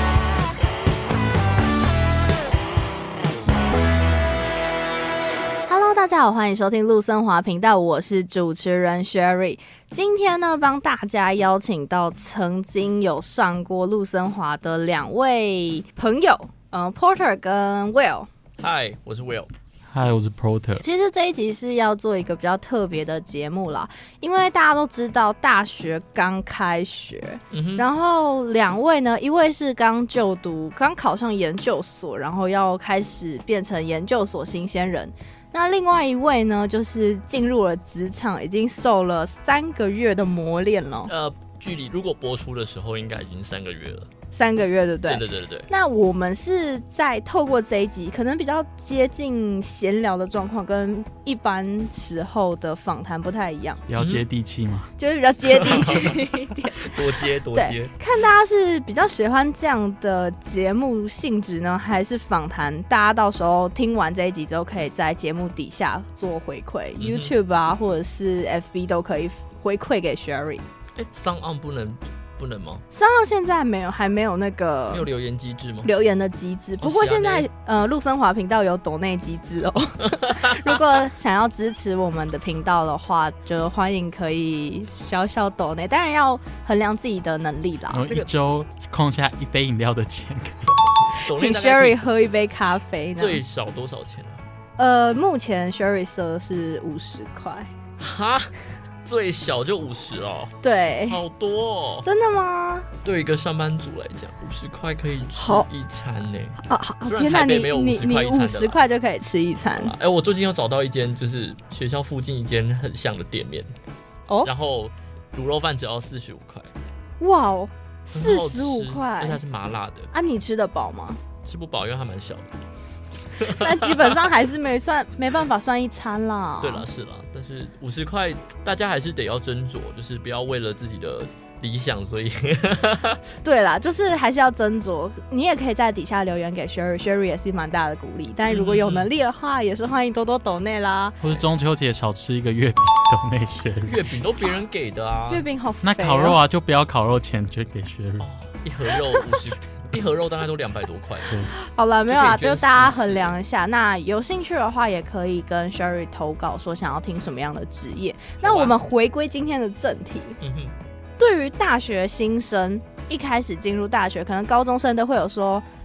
Hello，大家好，欢迎收听陆森华频道，我是主持人 Sherry。今天呢，帮大家邀请到曾经有上过陆森华的两位朋友，嗯、p o r t e r 跟 Will。嗨，我是 Will。嗨，我是 Proter。其实这一集是要做一个比较特别的节目啦，因为大家都知道大学刚开学，嗯哼，然后两位呢，一位是刚就读、刚考上研究所，然后要开始变成研究所新鲜人。那另外一位呢，就是进入了职场，已经受了三个月的磨练了，呃，距离如果播出的时候，应该已经三个月了。三个月，对不对？对对对对对那我们是在透过这一集，可能比较接近闲聊的状况，跟一般时候的访谈不太一样，比较接地气嘛，就是比较接 地气一点。嗯多接多接对。，看大家是比较喜欢这样的节目性质呢，还是访谈？大家到时候听完这一集之后，可以在节目底下做回馈、嗯哼 y o u t u b e 啊，或者是 FB 都可以回馈给 Sherry。哎，上岸不能不能吗？三号现在没有，还没有那个没有留言机制吗？留言的机制。不过是啊现在、那呃，陆森华频道有抖内机制哦。 如果想要支持我们的频道的话，就欢迎可以小小抖内，当然要衡量自己的能力啦。 然后那个一周空下一杯饮料 的钱。抖内请大概可以 Sherry 喝一杯咖啡呢。最少多少钱啊？呃，目前 Sherry 设是五十块。哈，最小就五十哦，对，好多哦。真的吗？对一个上班族来讲，五十块可以吃好一餐呢、啊，好虽然天哪，台北你没有50你块你一餐的五啦十块就可以吃一餐哎、我最近又找到一间就是学校附近一间很像的店面，哦，然后卤肉饭只要四十五块，哇哦，很四好吃十五而且它块是麻辣的，啊，你吃得饱吗？ 吃不饱，因为它蛮小的。那基本上还是没算，没办法算一餐啦。对啦，，是啦，但是五十块大家还是得要斟酌，就是不要为了自己的理想，所以 对啦，就是还是要斟酌。你也可以在底下留言给 Sherry，Sherry 也是蛮大的鼓励。但如果嗯有能力的话，也是欢迎多多抖内啦。或是中秋节少吃一个月饼，懂内学人。 月饼都别人给的啊，月饼好肥、哦，那烤肉啊，就不要烤肉钱捐给学人哦。，一盒肉五十，一盒肉大概都两百多块。对，好了，没有啦，就可以就捐大家四次衡量一下。那有兴趣的话，也可以跟 Sherry 投稿，说想要听什么样的职业。啊 那我们回归今天的正题，嗯哼，对于大学新生一开始进入大学，可能高中生都会有说，